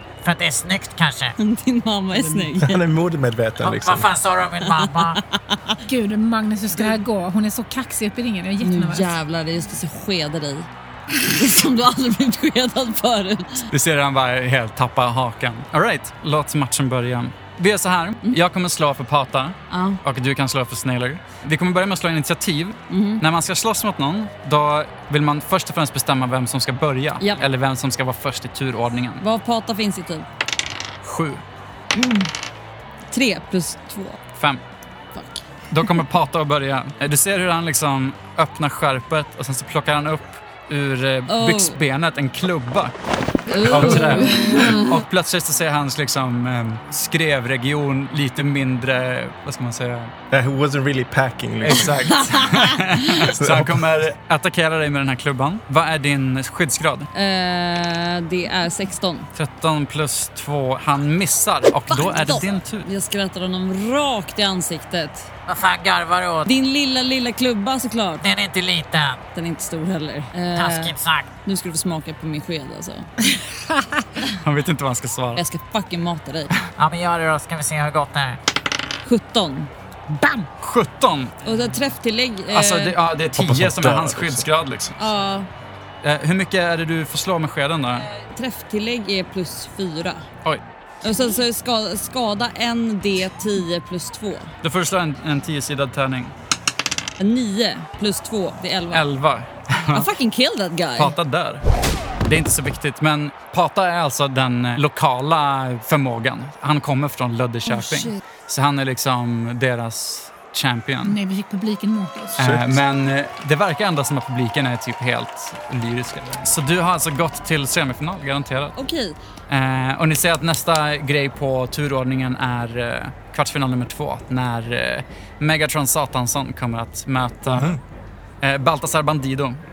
För att det är snyggt kanske. Din mamma är snygg. Han är modemedveten Vad- Vad liksom. fan sa du om min mamma? Gud, Magnus, hur ska det här gå? Hon är så kaxig uppe i ringen. Jag är Nu jättenervös. Mm, jävlar, det är just det som skedar dig. Som du aldrig blivit skedad förut. Du ser hur han bara helt tappar hakan. Alright, låt matchen börja. Vi gör så här. Jag kommer slå för Pata. Ja. Och du kan slå för Snailer. Vi kommer börja med att slå initiativ. Mhm. När man ska slåss mot någon, då vill man först och främst bestämma vem som ska börja. Ja. Eller vem som ska vara först i turordningen. Vad Pata finns i typ? Sju, Tre plus två. fem. Fuck. Då kommer Pata att börja. Eh, Du ser hur han liksom öppnar skärpet och sen så plockar han upp ur eh, Oh. byxbenet en klubba av trä. Och plötsligt så ser hans liksom, eh, skrevregion lite mindre, vad ska man säga, Eh, He wasn't really packing liksom. Exakt. så han kommer attackera dig med den här klubban. Vad är din skyddsgrad? Eh, det är 16. 13 plus 2. Han missar och då är det din tur. Jag skrattar honom rakt i ansiktet. Vad fan garvar du åt? Din lilla, lilla klubba såklart. Den är inte liten. Den är inte stor heller. Eh, Taskigt sagt. nu ska du få smaka på min sked alltså. Han vet inte vad han ska svara. Jag ska fucking mata dig. Ja, men gör det då, ska vi se hur gott det är. 17. 17! Och så träfftillägg. eh, Alltså det, ja, det är Hoppas 10 han som är dör hans också. skyddsgrad liksom. ja, Eh, hur mycket är det du får slå med skeden då? träfftillägg är plus 4. Oj. Och sen så är ska, skada 1D10 plus 2. Då får du slå en, en 10-sidad tärning. 9 plus 2, det är 11. 11. I fucking killed that guy. Pata där. Det är inte så viktigt, men Pata är alltså den eh, lokala förmågan. Han kommer från Löddeköping. shit. så han är liksom deras champion. Nej, vi fick publiken mot oss. Eh, Men eh, det verkar ändå som att publiken är typ helt lyriska. Så du har alltså gått till semifinal, garanterat. Okej, Eh, Och ni ser att nästa grej på turordningen är eh, kvartsfinal nummer två när eh, Megatron Satansson kommer att möta eh, Baltasar Bandido.